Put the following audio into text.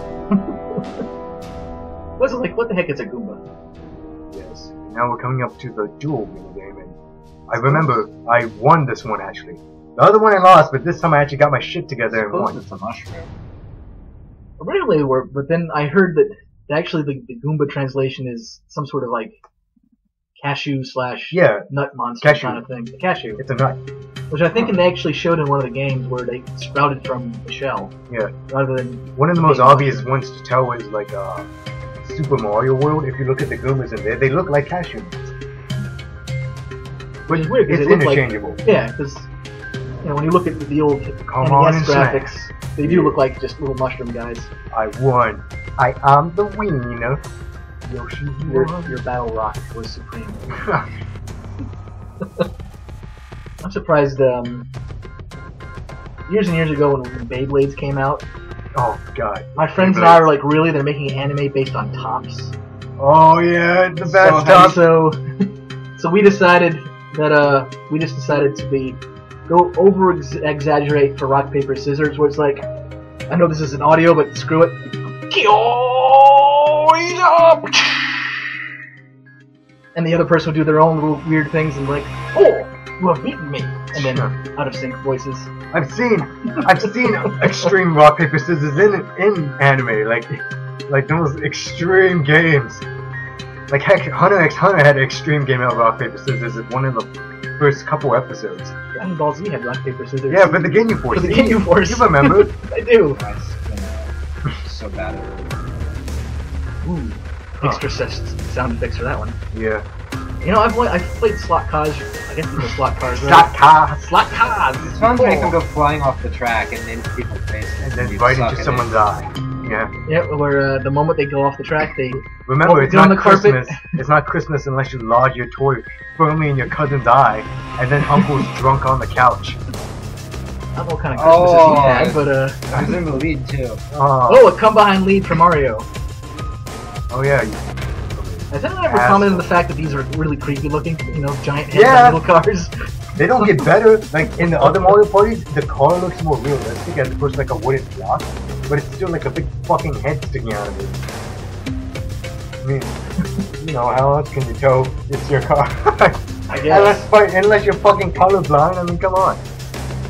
What's it like? What the heck is a Goomba? Yes. Now we're coming up to the duel minigame, and I remember I won this one actually. The other one I lost, but this time I actually got my shit together and won. it's a mushroom. Originally, were, but then I heard that actually the, the Goomba translation is some sort of like cashew slash Yeah, nut monster Cashew. kind of thing. Cashew, it's a nut. which I think they actually showed in one of the games where they sprouted from the shell. Yeah. Rather than One of the most obvious ones to tell is like uh, Super Mario World. If you look at the Goombas in there, they look like cashew nuts. which is weird because It's look like interchangeable. yeah, because you know when you look at the old Come NES graphics, they do look like just little mushroom guys. I won. I am the winner. Yoshi Your, your battle rock was supreme. I'm surprised. Um, years and years ago, when Beyblades came out, oh god. my friends and I were like, "Really? They're making an anime based on tops?" Oh yeah, the So best stuff. So, so we decided that uh, we just decided to be go over exaggerate for rock paper scissors, where it's like, I know this is an audio, but screw it. And the other person would do their own little weird things and like, oh, you have beaten me, and then out of sync voices. I've seen, I've seen extreme rock paper scissors in in anime, like like those extreme games. Like heck, Hunter x Hunter had an extreme game of rock paper scissors in one of the first couple episodes. Dragon Ball Z had rock paper scissors. Yeah, but the Ginyu Force. For the Ginyu Force. You remember? I do. I spin so bad at it. Ooh, extra s- sound effects for that one. yeah. You know, I've I've played slot cars. I guess these are slot cars. Right? Slot car. slot cars. It's fun to make them go flying off the track and into people's faces. And then You right suck into someone's eye. Yeah. Yeah, where uh, the moment they go off the track, they Remember, Oh, it's not the. Christmas. It's not Christmas unless you lodge your toy firmly in your cousin's eye, and then Uncle's drunk on the couch. I don't know what kind of Christmases Oh. he had, but uh, I was in the lead too. Oh, oh, a come behind lead for Mario. oh yeah. Has anyone ever commented on the fact that these are really creepy looking? You know, giant heads Yeah. little cars. They don't get better. Like in the other Mario parties, the car looks more realistic as opposed to like a wooden block, but it's still like a big fucking head sticking out of it. I mean, you know, how else can you tell it's your car? I guess. unless, unless you're fucking colorblind. I mean, come on.